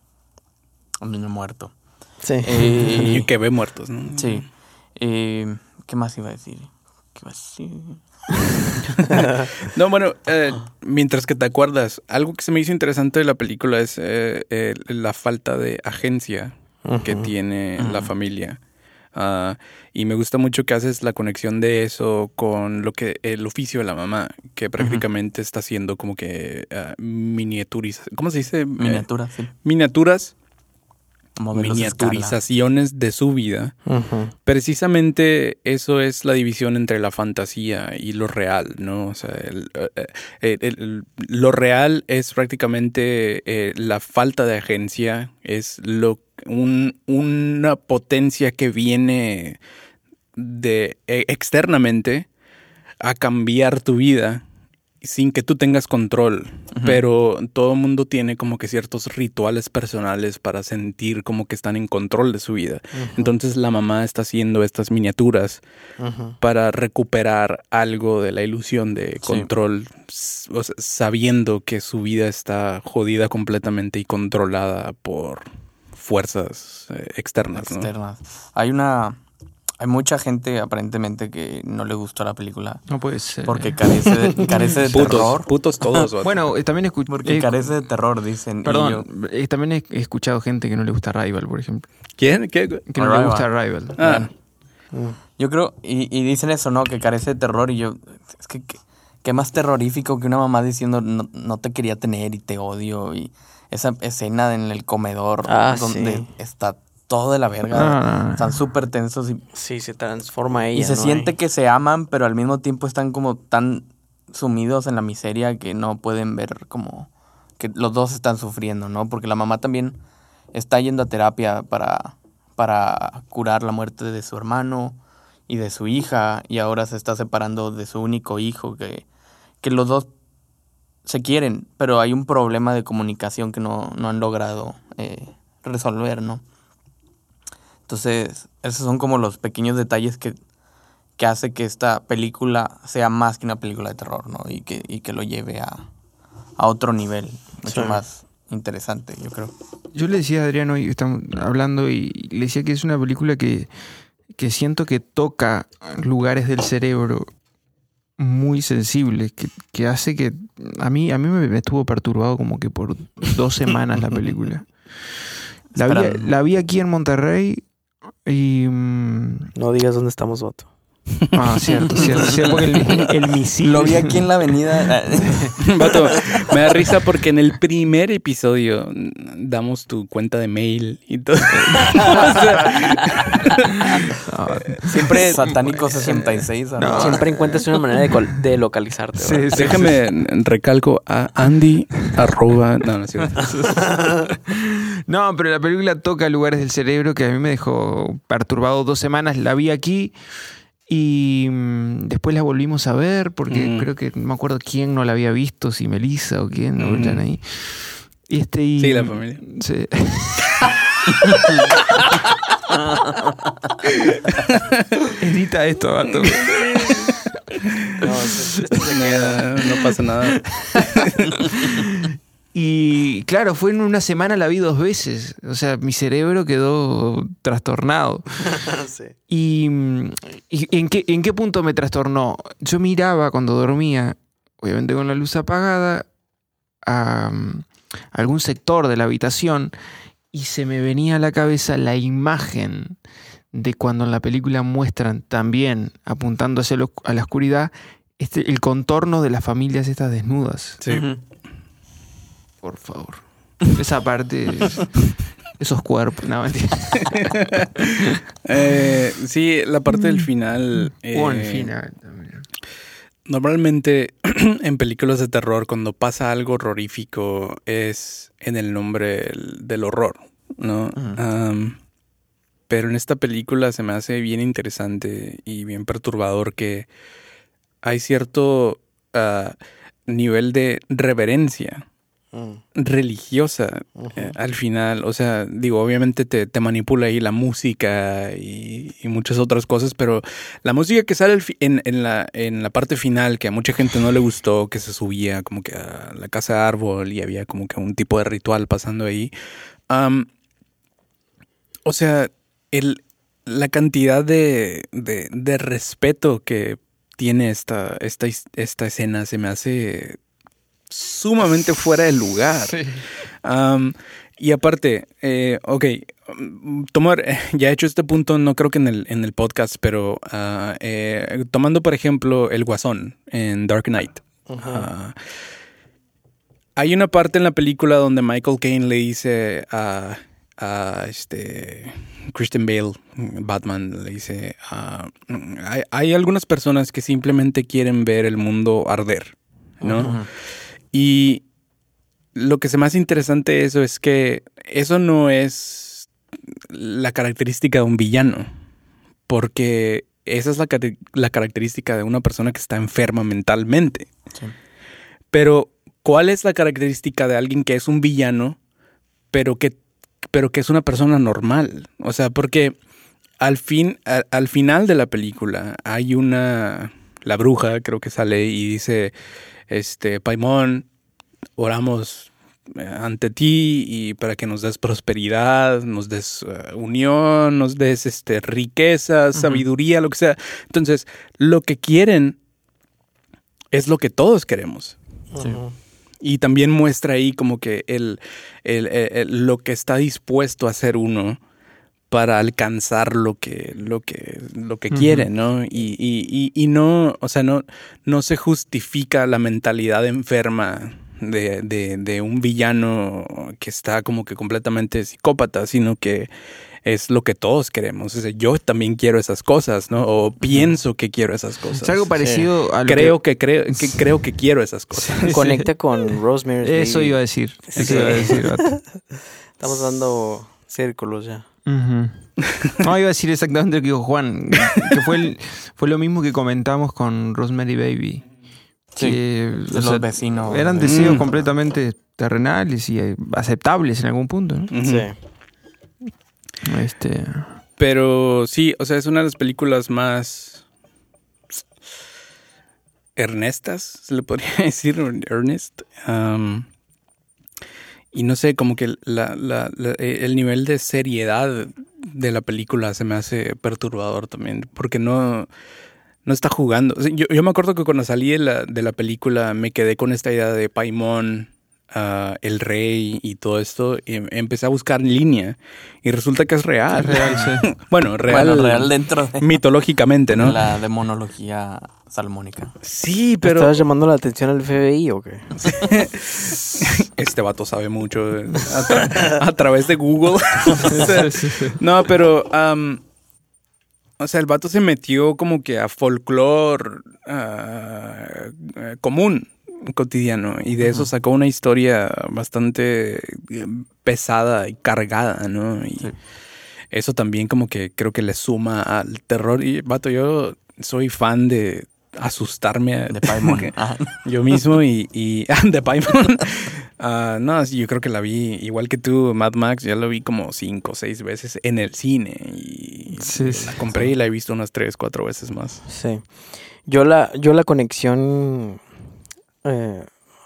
Un niño muerto. sí. Eh, Y que ve muertos, ¿no? sí. Eh, ¿Qué más iba a decir? ¿Qué iba a decir? No, bueno, eh, mientras que te acuerdas, algo que se me hizo interesante de la película es eh, eh, la falta de agencia que tiene la familia. Ah, y me gusta mucho que haces la conexión de eso con lo que el oficio de la mamá, que prácticamente está haciendo como que uh, miniaturiza, ¿cómo se dice? Eh, Miniatura, sí. miniaturas, Modelos miniaturizaciones de su vida. Precisamente eso es la división entre la fantasía y lo real, ¿no? O sea, el- eh, eh, el- el- lo real es prácticamente eh, la falta de agencia, es lo un- una potencia que viene de eh, externamente a cambiar tu vida sin que tú tengas control. Pero todo el mundo tiene como que ciertos rituales personales para sentir como que están en control de su vida. Entonces la mamá está haciendo estas miniaturas para recuperar algo de la ilusión de control, s- o sea, sabiendo que su vida está jodida completamente y controlada por fuerzas eh, externas. ¿no? externas. Hay una. Hay mucha gente aparentemente que no le gustó la película No puede ser. porque carece de, carece de Putos, terror. putos todos. Bueno, eh, también escuché... Porque carece de terror, dicen. y Perdón, yo- eh, también he escuchado gente que no le gusta Rival, por ejemplo. ¿Quién? ¿Qué? Que no le gusta Rival. Ah. Yo creo, y, y dicen eso, ¿no? Que carece de terror. Y yo, es que, que- qué más terrorífico que una mamá diciendo no, no te quería tener y te odio. Y esa escena en el comedor Ah, donde sí. está todo de la verga. No, no, no. Están súper tensos y, Sí, se transforma ella. y se ¿no? siente que se aman, pero al mismo tiempo están como tan sumidos en la miseria que no pueden ver como que los dos están sufriendo, ¿no? Porque la mamá también está yendo a terapia para, para curar la muerte de su hermano y de su hija y ahora se está separando de su único hijo que, que los dos se quieren, pero hay un problema de comunicación que no, no han logrado eh, resolver, ¿no? Entonces, esos son como los pequeños detalles que, que hace que esta película sea más que una película de terror, ¿no? Y que, y que lo lleve a, a otro nivel, mucho Sí. más interesante, yo creo. Yo le decía a Adriano, y estamos hablando, y le decía que es una película que, que siento que toca lugares del cerebro muy sensibles, que, que hace que a mí, a mí me, me estuvo perturbado como que por dos semanas la película. La vi, la vi aquí en Monterrey y... mm, No digas dónde estamos, voto. ah, cierto, cierto, cierto, porque el, el misil... Lo vi aquí en la avenida. Vato, me da risa porque en el primer episodio damos tu cuenta de mail y todo. Ah, Siempre, Satánico 66. No. ¿no? siempre encuentras una manera de, col- de localizarte. Sí. Déjame recalco a Andy arroba. No, no es cierto. No, pero la película toca lugares del cerebro que a mí me dejó perturbado dos semanas. La vi aquí y mm, después la volvimos a ver porque Mm. creo que no me acuerdo quién no la había visto, si Melissa o quién, no Mm. ahí. Y este, y- Sí, la familia. Sí. Edita esto, vato. No, este- este se queda. Ah, no pasa nada. Y claro, fue en una semana la vi dos veces. O sea, mi cerebro quedó trastornado. Sí. ¿Y, y en, qué, en qué punto me trastornó? Yo miraba cuando dormía, obviamente con la luz apagada, a mm, algún sector de la habitación y se me venía a la cabeza la imagen de cuando en la película muestran también, apuntando hacia lo- a la oscuridad, este, el contorno de las familias estas desnudas. Sí. Por favor. Esa parte, es- esos cuerpos, no. Eh, sí, la parte del final. O al eh, final también. Normalmente en películas de terror, cuando pasa algo horrorífico, es en el nombre del, horror, ¿no? Am, pero en esta película se me hace bien interesante y bien perturbador que hay cierto ah, nivel de reverencia Mm. religiosa eh, al final. O sea, digo, obviamente te, te manipula ahí la música y, y muchas otras cosas, pero la música que sale en, en la, en la parte final, que a mucha gente no le gustó, que se subía como que a la casa de árbol y había como que un tipo de ritual pasando ahí. o sea, el, la cantidad de, de, de respeto que tiene esta, esta, esta escena se me hace sumamente fuera de lugar. Y aparte, eh, ok, tomar, ya he hecho este punto, no creo que en el, en el podcast, pero ah, eh, tomando por ejemplo el Guasón en Dark Knight. ah, hay una parte en la película donde Michael Caine le dice a, a este Christian Bale, Batman, le dice, ah, hay, hay algunas personas que simplemente quieren ver el mundo arder, ¿no? Y lo que se hace interesante de eso es que eso no es la característica de un villano, porque esa es la, característica de una persona que está enferma mentalmente. Sí. Pero, ¿cuál es la característica de alguien que es un villano, pero que, pero que es una persona normal? O sea, porque al, fin, al, al final de la película hay una... La bruja creo que sale y dice, este, Paimón, oramos eh, ante ti y para que nos des prosperidad, nos des eh, unión, nos des este, riqueza, sabiduría, lo que sea. Entonces, lo que quieren es lo que todos queremos. Y también muestra ahí como que el, el- el- el- lo que está dispuesto a hacer uno para alcanzar lo que, lo que, lo que quiere, ¿no? Y, y- y- y no, o sea, no, no se justifica la mentalidad enferma de, de- de un villano que está como que completamente psicópata, sino que es lo que todos queremos. O sea, yo también quiero esas cosas, ¿no? O pienso que quiero esas cosas. Es algo parecido a lo Creo que, creo, que creo que quiero esas cosas. Conecta con Rosemary's que- Eso iba a decir. Eso Sí. iba a decir. Estamos dando círculos ya. No, iba a decir exactamente lo que dijo Juan, que fue, el- fue lo mismo que comentamos con Rosemary Baby. Sí, que, de o sea, los vecinos. eran deseos Mm. completamente terrenales y eh, aceptables en algún punto. ¿no? Sí. Este, Pero sí, o sea, es una de las películas más ernestas, se le podría decir, Ernest. Y no sé, como que la- la- la- eh, el nivel de seriedad de la película se me hace perturbador también, porque no, no está jugando. Yo, yo me acuerdo que cuando salí de la, de la película me quedé con esta idea de Paimon, ah, el rey y todo esto, y em- empecé a buscar en línea y resulta que es real. Es real, sí. bueno, real, Bueno, real dentro de mitológicamente, ¿no? la demonología salmónica. Sí, ¿Pero... ¿Estabas llamando la atención al FBI o qué? este vato sabe mucho a, tra- a través de Google. No, pero, o sea, el vato se metió como que a folclore ah, eh, común, cotidiano, y de eso sacó una historia bastante eh, pesada y cargada, ¿no? Y Sí. eso también como que creo que le suma al terror. Y, vato, yo soy fan de asustarme De Paimon. Ah, yo mismo y, y de Paimon. Ah, no, yo creo que la vi igual que tú, Mad Max, ya la vi como cinco o seis veces en el cine y Sí, sí, la compré y la he visto unas tres, cuatro veces más. Sí. Yo la, yo la conexión. Eh,